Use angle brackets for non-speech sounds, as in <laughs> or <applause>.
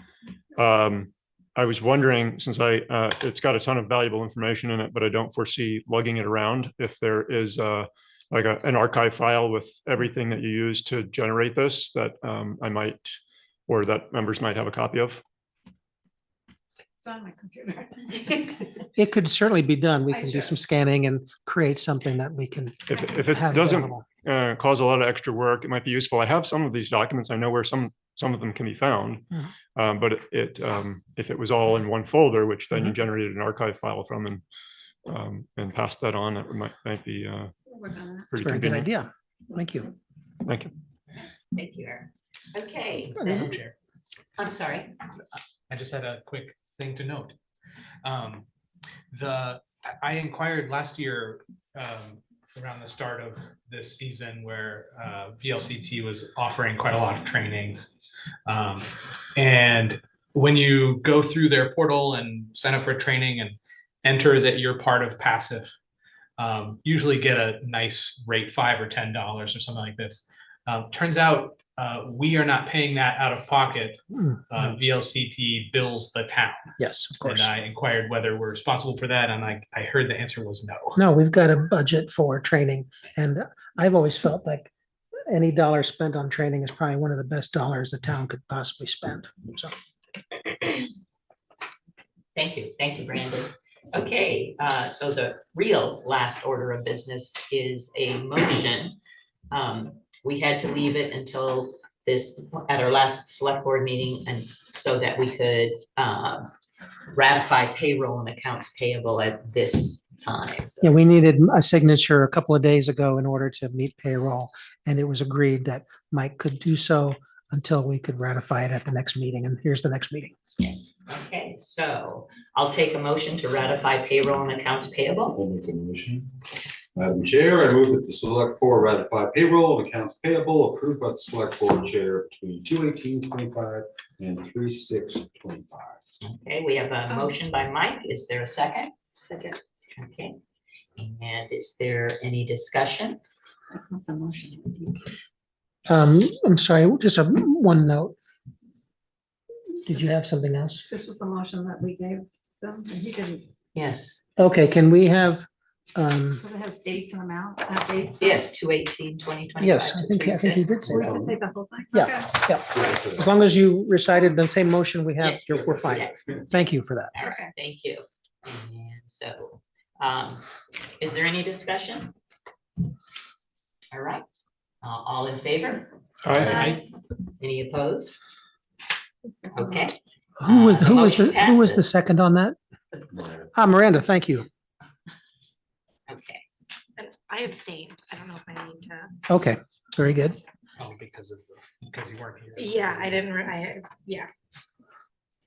Um, I was wondering, since I, uh, it's got a ton of valuable information in it, but I don't foresee lugging it around. If there is, uh, like a, an archive file with everything that you use to generate this that, um, I might, or that members might have a copy of. It's on my computer. <laughs> It could certainly be done. We I can do should. some scanning and create something that we can. If, if it have doesn't available. uh, cause a lot of extra work. It might be useful. I have some of these documents. I know where some, some of them can be found. Mhm. Um, But it- it, um, if it was all in one folder, which then you Mm-hmm. generated an archive file from and, um, and passed that on, that might, might be uh, We'll work on that. It's pretty a very good convenient. idea. Thank you. Thank you. Thank you, Eric. Okay, Madam then- Chair, I'm sorry. I just had a quick thing to note. Um, The, I- I inquired last year um, around the start of this season where uh, VLCT was offering quite a lot of trainings. Um, And when you go through their portal and sign up for training and enter that you're part of passive, um, usually get a nice rate, five or ten dollars or something like this. Um, Turns out, uh, we are not paying that out of pocket Mm, uh, VLCT bills the town. Yes, of And course. I inquired whether we're responsible for that, and I, I heard the answer was no. No, we've got a budget for training and I've always felt like any dollar spent on training is probably one of the best dollars the town could possibly spend. So Thank you, thank you, Brandon. Okay, uh, so the real last order of business is a motion. Um, we had to leave it until this, at our last select board meeting, and so that we could, um, ratify payroll and accounts payable at this time. yeah, we needed a signature a couple of days ago in order to meet payroll. And it was agreed that Mike could do so until we could ratify it at the next meeting. And here's the next meeting. Okay, so I'll take a motion to ratify payroll and accounts payable. I'll make the motion. Madam Chair, I move that the select board ratify payroll of accounts payable approved by the select board chair between two eighteen twenty-five and three six twenty-five. Okay, we have a motion by Mike. Is there a second? Second. Okay. And is there any discussion? That's not the motion. Um, I'm sorry, just a one note. Did you have something else? This was the motion that we gave them, and he didn't, Yes. Okay, can we have, um, because it has dates and amount, not uh, dates. Yes, two eighteen, twenty twenty. yes, I think, I think you did say So We have that. to say the whole thing. Yeah. Okay. As long as you recited the same motion we have, Yeah. you're, we're fine. Thank you for that. All right, thank you. And so, um, is there any discussion? All right, uh, all in favor? I, Aye. Any opposed? Okay. Who was, the who was, Uh, the the who was motion the passes. second on that? Ah, Miranda, thank you. Okay, I abstained. I don't know if I need to. Okay, very good. Oh, because of, the- because you weren't here. Yeah, I didn't, re- I, yeah.